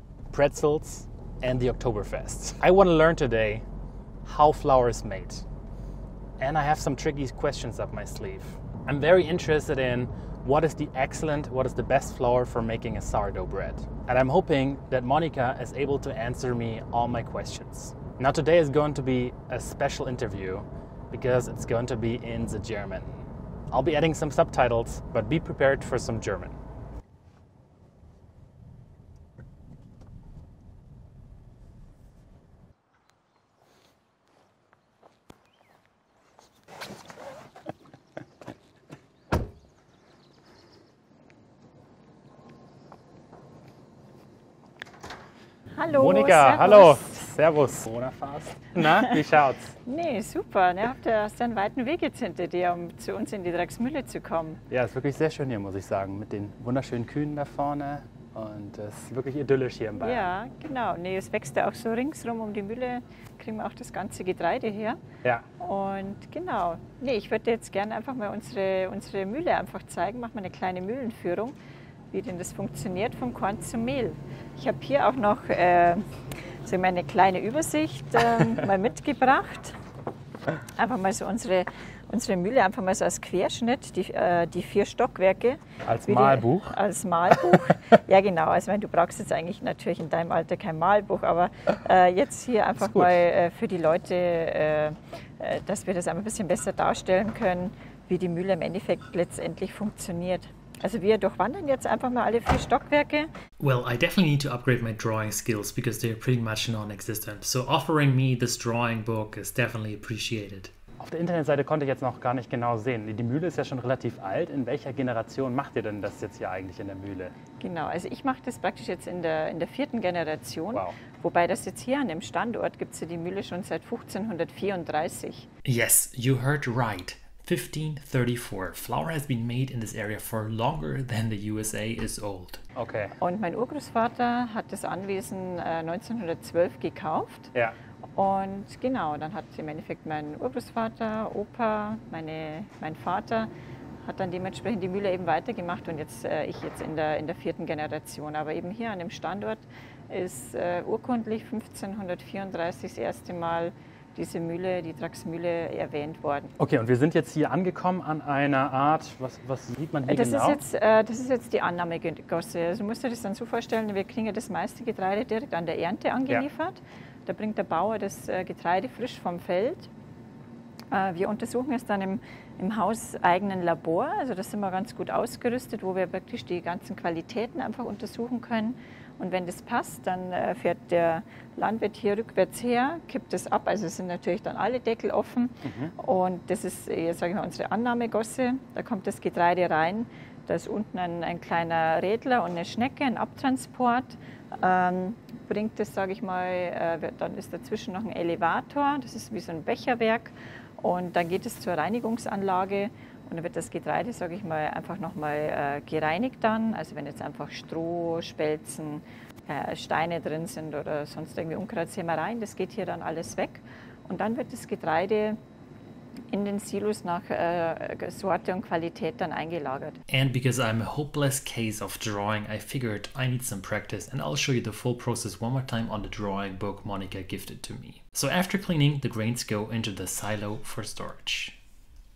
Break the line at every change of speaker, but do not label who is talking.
pretzels, and the Oktoberfest. I want to learn today how flour is made. And I have some tricky questions up my sleeve. I'm very interested in what is the excellent, what is the best flour for making a sourdough bread. And I'm hoping that Monica is able to answer me all my questions. Now, today is going to be a special interview because it's going to be in the German. I'll be adding some subtitles, but be prepared for some German.
Hallo.
Monika,
servus.
hallo. Servus. Corona fast. Na, wie schaut's?
Nee, super. Ne, habt ihr hast einen weiten Weg jetzt hinter dir, um zu uns in die Drecksmühle zu kommen.
Ja, ist wirklich sehr schön hier, muss ich sagen, mit den wunderschönen Kühen da vorne. Und es ist wirklich idyllisch hier im Bayern.
Ja, genau. Nee, es wächst ja auch so ringsrum um die Mühle, kriegen wir auch das ganze Getreide her.
Ja.
Und genau. Nee, ich würde jetzt gerne einfach mal unsere, unsere Mühle einfach zeigen. Machen wir eine kleine Mühlenführung, wie denn das funktioniert vom Korn zum Mehl. Ich habe hier auch noch äh, so eine kleine Übersicht äh, mal mitgebracht. Einfach mal so unsere, unsere Mühle, einfach mal so als Querschnitt, die, äh, die vier Stockwerke.
Als
die-
Malbuch.
Als Malbuch. ja, genau. Also, wenn du brauchst jetzt eigentlich natürlich in deinem Alter kein Malbuch, aber äh, jetzt hier einfach mal äh, für die Leute, äh, äh, dass wir das ein bisschen besser darstellen können, wie die Mühle im Endeffekt letztendlich funktioniert. Also wir durchwandern jetzt einfach mal alle vier Stockwerke.
Well, I definitely need to upgrade my drawing skills because they're pretty much non existent. So, offering me this drawing book is definitely appreciated.
Auf der Internetseite konnte ich jetzt noch gar nicht genau sehen. Die Mühle ist ja schon relativ alt. In welcher Generation macht ihr denn das jetzt hier eigentlich in der Mühle?
Genau, also ich mache das praktisch jetzt in der, in der vierten Generation.
Wow.
Wobei das jetzt hier an dem Standort gibt es ja die Mühle schon seit 1534.
Yes, you heard right. 1534. Flour has been made in this area for longer than the USA is old.
Okay.
Und mein Urgroßvater hat das Anwesen äh, 1912 gekauft.
Ja.
Und genau, dann hat im Endeffekt mein Urgroßvater, Opa, meine, mein Vater hat dann dementsprechend die Mühle eben weitergemacht und jetzt äh, ich jetzt in der, in der vierten Generation. Aber eben hier an dem Standort ist äh, urkundlich 1534 das erste Mal diese Mühle, die Draxmühle, erwähnt worden.
Okay, und wir sind jetzt hier angekommen an einer Art, was, was sieht man hier
Das
genau?
ist, jetzt, äh, das ist jetzt die Annahmegosse. Also du musst dir das dann so vorstellen, wir kriegen ja das meiste Getreide direkt an der Ernte angeliefert. Da bringt der Bauer das äh, Getreide frisch vom Feld. Äh, wir untersuchen es dann im, im hauseigenen Labor. Also das sind wir ganz gut ausgerüstet, wo wir wirklich die ganzen Qualitäten einfach untersuchen können. Und wenn das passt, dann äh, fährt der Landwirt hier rückwärts her, kippt es ab. Also es sind natürlich dann alle Deckel offen. Und das ist, äh, jetzt sage ich mal, unsere Annahmegosse. Da kommt das Getreide rein. Da ist unten ein, ein kleiner Rädler und eine Schnecke, ein Abtransport. Ähm, bringt es, sage ich mal, äh, dann ist dazwischen noch ein Elevator. Das ist wie so ein Becherwerk. Und dann geht es zur Reinigungsanlage und dann wird das Getreide, sage ich mal, einfach nochmal äh, gereinigt dann. Also wenn jetzt einfach Stroh, Spelzen, äh, Steine drin sind oder sonst irgendwie Unkrautsämereien, das geht hier dann alles weg. Und dann wird das Getreide in den Silos nach äh, Sorte und Qualität dann eingelagert.
And because I'm a hopeless case of drawing, I figured I need some practice and I'll show you the full process one more time on the drawing book Monica gifted to me. So, after cleaning, the grains go into the silo for storage.